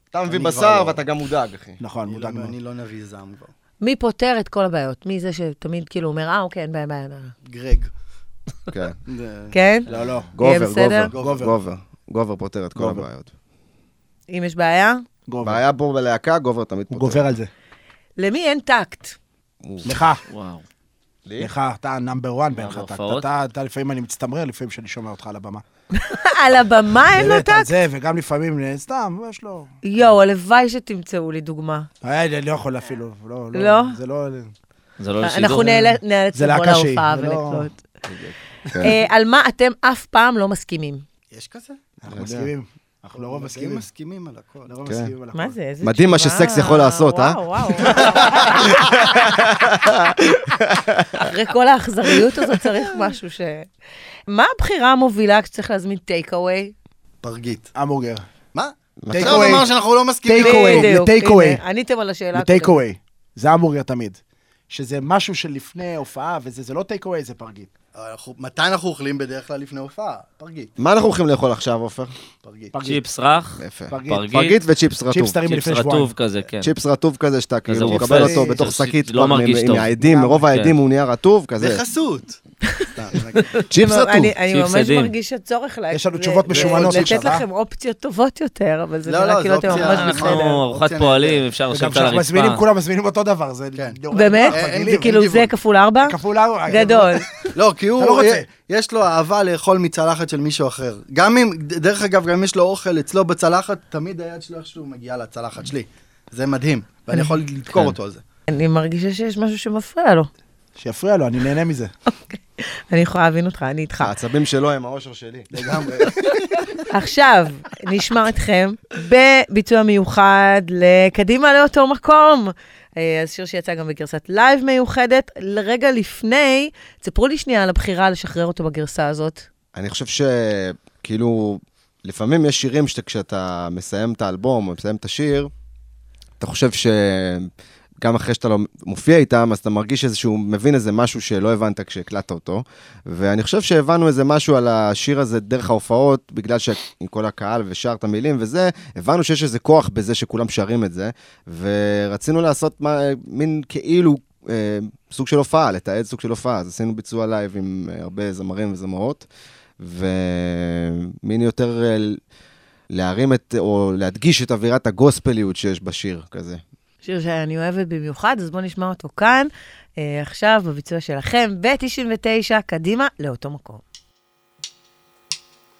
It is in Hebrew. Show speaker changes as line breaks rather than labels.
אתה מביא
אני
בשר
כבר- לא.
ואתה גם מודאג, אחי.
נכון,
אני לא-
מודאג מאוד.
אני לא נביא זעם כבר.
מי פותר את כל הבעיות? מי זה שתמיד כאילו אומר, אה, אוקיי, אין בעיה, בעיה. בעיה."
גרג.
כן.
כן?
לא, לא.
גובר,
בסדר?
גובר, גובר, גובר. גובר פותר את כל
גובר.
הבעיות.
אם יש בעיה?
גובר.
בעיה פה בלהקה, גובר תמיד
הוא
פותר.
גובר על זה.
למי אין טקט?
לך,
וואו.
לי?
לך, אתה נאמבר 1 בעיניך. אתה-
בהופעות?
אתה- אתה לפעמים אני מצטמרר, לפעמים שאני שומע אותך על הבמה.
אה, על הבמה אין לו
באמת, על
טקט?
זה, וגם לפעמים, אה, סתם, יש לו...
יואו, הלוואי שתמצאו לי דוגמה.
אה, אני לא יכול אפילו, לא, לא.
לא?
זה לא...
זה לא לשידור.
אה, אנחנו נאלץ- נאלץ
זה
לבוא
להקה שהיא,
להופעה
זה לא-
ולקלוט.
כן.
כן.
אה, על מה אתם אף פעם לא מסכימים?
יש כזה?
אנחנו מסכימים. אנחנו לרוב
די
מסכימים.
מסכימים על הכל.
לרוב מסכימים על הכל.
מה זה? איזה
מדהים מה
תשובה.
שסקס יכול לעשות, אה?
וואו, וואו. וואו. אחרי כל האכזריות הזו צריך משהו ש... מה הבחירה המובילה כשצריך להזמין טייק אווי?
פרגית.
המבורגר.
מה?
Take
עכשיו
away.
אמר שאנחנו לא מסכימים.
Take away. לטייק אווי.
עניתם על השאלה.
זה טייק
הקודמת.
אווי. זה המבורגר תמיד. שזה משהו שלפני הופעה, וזה זה לא טייק אווי, זה פרגית.
אבל אנחנו- מתי אנחנו אוכלים בדרך כלל לפני הופעה? פרגית.
מה אנחנו הולכים לאכול עכשיו, עופר?
פרגית.
פרגית.
צ'יפס רך,
יפה.
פרגית.
כן, פרגית
פרגית,
וצ'יפס רטוב.
צ'יפס טרי
צ'יפס
מלפני שבועיים.
רטוב כזה, כן.
צ'יפס רטוב כזה שאתה כאילו
רופס.
מקבל אותו
זה-
בתוך
זה-
שקית,
זה לא
כבר
מרגיש
עם-
טוב. כן.
עם העדים, מרוב
לגמרי,
העדים הוא נהיה רטוב כזה.
בחסות.
צ'יפס
טוב,
רטוב.
לא, אני- אני
צ'יפס
ממש
עדים.
מרגיש הצורך לה-
יש לנו
ל-
תשובות
ל-
משומנות עכשיו,
לתת
אה?
לכם אופציות טובות יותר, אבל זה
לא,
נראה
לא,
כאילו
זו
אתם
אופציה-
ממש
אנחנו-
אנחנו
אה,
בסדר. אוקיי,
ארוחת
אופציה
פועלים, אפשר לשבת
וגם
על
כשאנחנו מזמינים,
הרצפה.
כולם מזמינים אותו דבר, זה...
כן.
יורד.
באמת?
אה,
אין
מגניב.
זה כאילו זה
גיוון.
כפול ארבע?
כפול ארבע.
גדול.
לא, כי הוא,
אתה לא רוצה.
יש לו אהבה לאכול מצלחת של מישהו אחר. גם אם, דרך אגב, גם אם יש לו אוכל אצלו בצלחת, תמיד היד שלו איכשהו מגיעה לצלחת שלי. זה מדהים, ואני יכול
כן.
לדקור אותו על זה.
אני מרגישה שיש משהו שמפריע לו.
שיפריע לו, אני נהנה מזה.
אני יכולה להבין אותך, אני איתך.
העצבים שלו הם האושר שלי.
לגמרי.
עכשיו, נשמע אתכם בביצוע מיוחד לקדימה לאותו מקום. אה, אז שיר שיצא גם בגרסת לייב מיוחדת. לרגע לפני, תספרו לי שנייה על הבחירה לשחרר אותו בגרסה הזאת.
אני חושב שכאילו, לפעמים יש שירים שכשאתה מסיים את האלבום או מסיים את השיר, אתה חושב שגם אחרי שאתה לא מופיע איתם, אז אתה מרגיש איזשהו, מבין איזה משהו שלא הבנת כשהקלטת אותו. ואני חושב שהבנו איזה משהו על השיר הזה דרך ההופעות, בגלל שעם כל הקהל ושר את המילים וזה, הבנו שיש איזה כוח בזה שכולם שרים את זה, ורצינו לעשות מה, מין כאילו אה, סוג של הופעה, לתעד סוג של הופעה. אז עשינו ביצוע לייב עם אה, הרבה זמרים וזמרות, ומין יותר אה, להרים את, או להדגיש את אווירת הגוספליות שיש בשיר כזה.
שיר שאני אוהבת במיוחד, אז בואו נשמע אותו כאן, אה, עכשיו, בביצוע שלכם, ב-99, קדימה לאותו מקום.